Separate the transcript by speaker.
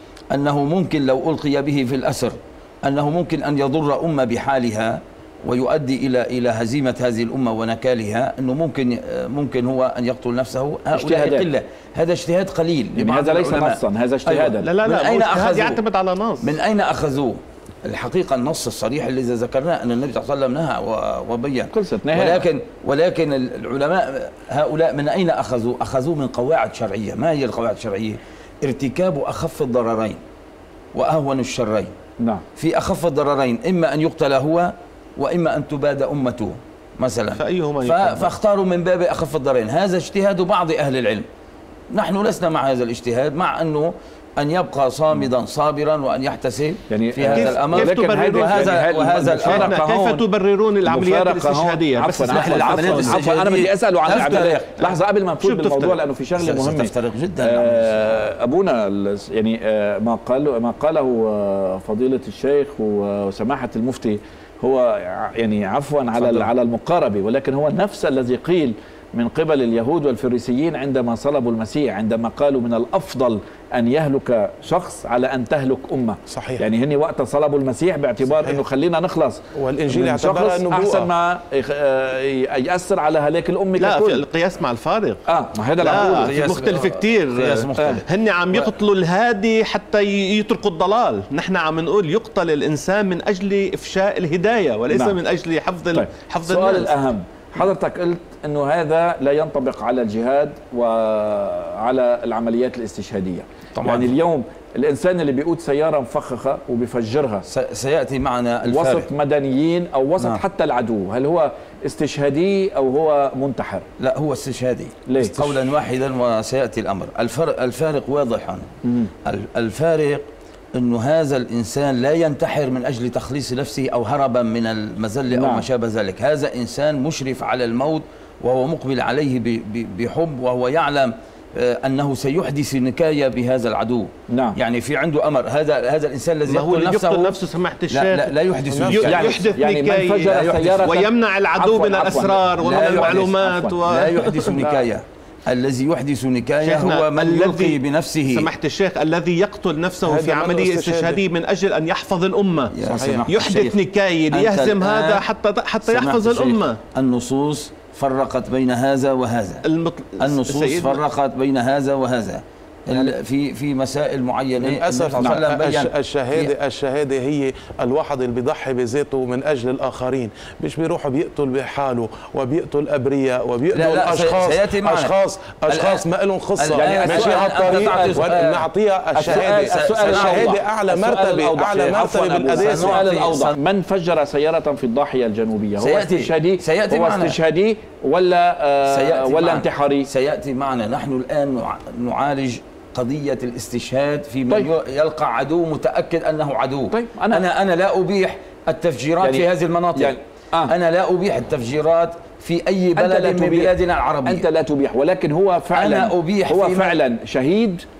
Speaker 1: أنه ممكن لو ألقي به في الأسر أنه ممكن أن يضر أمة بحالها ويؤدي إلى إلى هزيمة هذه الأمة ونكالها أنه ممكن ممكن هو أن يقتل نفسه هؤلاء. قلة هذا اجتهاد قليل
Speaker 2: يعني هذا ليس. نصا هذا اجتهادا
Speaker 3: لا لا
Speaker 1: من
Speaker 3: لا
Speaker 1: أين
Speaker 3: أين أخذ
Speaker 1: أخذوا؟
Speaker 3: يعتمد على نص
Speaker 1: من أين أخذوه؟ الحقيقة النص الصريح الذي ذكرناه أن النبي صلى الله عليه وسلم نهى و- وبين
Speaker 2: خلصت.
Speaker 1: ولكن ولكن العلماء هؤلاء من أين أخذوا؟ أخذوا من قواعد شرعية ما هي القواعد الشرعية؟ ارتكاب أخف الضررين وأهون الشرين
Speaker 2: نعم
Speaker 1: في أخف الضررين إما أن يقتل هو وإما أن تباد أمته مثلا.
Speaker 3: فأيهما؟
Speaker 1: فاختاروا من باب أخف الضررين هذا اجتهاد بعض أهل العلم. نحن لسنا مع هذا الاجتهاد مع أنه أن يبقى صامدا صابرا وأن يحتسب
Speaker 2: يعني
Speaker 1: في هذا الأمر.
Speaker 3: كيف
Speaker 2: لكن
Speaker 1: وهذا-
Speaker 2: يعني
Speaker 1: وهذا
Speaker 3: شيخنا، كيف تبررون العمليات الاستشهادية؟
Speaker 2: عفوا عفوا.
Speaker 1: الاستشهادية
Speaker 2: بدي اساله عن
Speaker 1: تفترق.
Speaker 2: العمليات لحظة قبل ما نفوت
Speaker 3: شو بتفترق؟
Speaker 2: بالموضوع لأنه في شغلة مهمة.
Speaker 1: ستفترق جدا.
Speaker 2: آه، أبونا ال- يعني آه، ما قال ما قاله آه، فضيلة الشيخ و- وسماحة المفتي هو يعني عفوا على على المقاربة ولكن هو نفس الذي قيل من قبل اليهود والفريسيين عندما صلبوا المسيح عندما قالوا من الأفضل أن يهلك شخص على أن تهلك أمة
Speaker 4: صحيح.
Speaker 2: يعني هني وقت صلبوا المسيح باعتبار
Speaker 4: صحيح.
Speaker 2: إنه خلينا نخلص
Speaker 4: والإنجيل اعتبرها نبوءة.
Speaker 2: أحسن ما يخ- آه، يأثر على هلاك الام
Speaker 3: لا في
Speaker 2: ككل
Speaker 3: القياس مع الفارق
Speaker 2: آه ما هذا
Speaker 3: لا. في مختلف كتير
Speaker 1: قياس مختلف.
Speaker 3: هن عم يقتلوا الهادي حتى يتركوا الضلال نحن عم نقول يقتل الإنسان من أجل إفشاء الهداية وليس
Speaker 2: نعم.
Speaker 3: من أجل حفظ
Speaker 2: طيب
Speaker 3: حفظ
Speaker 2: السؤال
Speaker 3: الناس
Speaker 2: الأهم حضرتك قلت إنه هذا لا ينطبق على الجهاد وعلى العمليات الاستشهادية
Speaker 1: طبعاً.
Speaker 2: يعني اليوم الإنسان اللي بيقود سيارة مفخخة وبيفجرها
Speaker 1: س- سيأتي معنا الفارق
Speaker 2: وسط مدنيين أو وسط
Speaker 1: نعم.
Speaker 2: حتى العدو هل هو استشهادي أو هو منتحر
Speaker 1: لا هو استشهادي
Speaker 2: ليه؟
Speaker 1: قولا واحدا وسيأتي الأمر الفرق الفارق واضح هنا. ال- الفارق أنه هذا الإنسان لا ينتحر من أجل تخليص نفسه أو هربا من المذلة أو
Speaker 2: نعم.
Speaker 1: ما شابه ذلك هذا إنسان مشرف على الموت وهو مقبل عليه بحب وهو يعلم آه، أنه سيحدث نكاية بهذا العدو
Speaker 2: نعم.
Speaker 1: يعني في عنده أمر هذا هذا الإنسان الذي يقتل نفسه
Speaker 3: يقتل نفسه سماحة الشيخ
Speaker 1: لا, لا, لا يحدث نكاية.
Speaker 2: يعني-
Speaker 3: يحدث
Speaker 2: يعني سيارة-
Speaker 3: ويمنع العدو
Speaker 2: عفواً،
Speaker 3: من
Speaker 2: عفواً.
Speaker 3: الأسرار ومن
Speaker 1: لا يحدث.
Speaker 3: المعلومات
Speaker 2: عفواً.
Speaker 3: و...
Speaker 1: لا يحدث نكاية الذي يحدث نكاية هو من يلقي بنفسه.
Speaker 3: سمحت الشيخ الذي يقتل نفسه في عملية
Speaker 4: استشهادي.
Speaker 3: استشهادية من أجل أن يحفظ الأمة. يحدث. نكاية ليهزم هذا حتى حتى يحفظ الأمة.
Speaker 1: النصوص فرقت بين هذا وهذا.
Speaker 3: المط...
Speaker 1: النصوص فرقت بين هذا وهذا. ال- في في مسائل معينة
Speaker 4: للأسف
Speaker 1: بين
Speaker 4: الشهاده الشهادة هي الواحد اللي بيضحي بذاته من أجل الآخرين مش بيروح بيقتل بحاله وبيقتل أبرياء وبيقتل
Speaker 1: لا، لا،
Speaker 4: اشخاص
Speaker 1: سيأتي معنا.
Speaker 4: اشخاص
Speaker 1: أشخاص
Speaker 4: ما لهم قصه يعني ماشي هالطريق
Speaker 1: تعطي سؤال.
Speaker 4: ونعطيها
Speaker 2: الشهادة
Speaker 4: الشهادة.
Speaker 2: أعلى
Speaker 4: مرتبه.
Speaker 2: أعلى
Speaker 1: مرتبة
Speaker 2: الأوضح. من فجر سيارة في الضاحية الجنوبية هو. استشهادي
Speaker 1: سيأتي
Speaker 2: هو. استشهادي ولا آه
Speaker 1: سيأتي
Speaker 2: ولا
Speaker 1: معنا.
Speaker 2: انتحاري
Speaker 1: سيأتي معنا نحن الآن نع- نعالج قضية الاستشهاد في من
Speaker 2: طيب.
Speaker 1: يلقى عدو متأكد أنه عدو
Speaker 2: طيب، أنا-
Speaker 1: أنا أنا, لا أبيح التفجيرات
Speaker 2: يعني-
Speaker 1: في هذه المناطق
Speaker 2: يعني- آه.
Speaker 1: أنا لا أبيح التفجيرات في أي بلد من. بلادنا العربية
Speaker 2: أنت لا تبيح ولكن هو فعلا
Speaker 1: أنا أبيح
Speaker 2: هو فعلا شهيد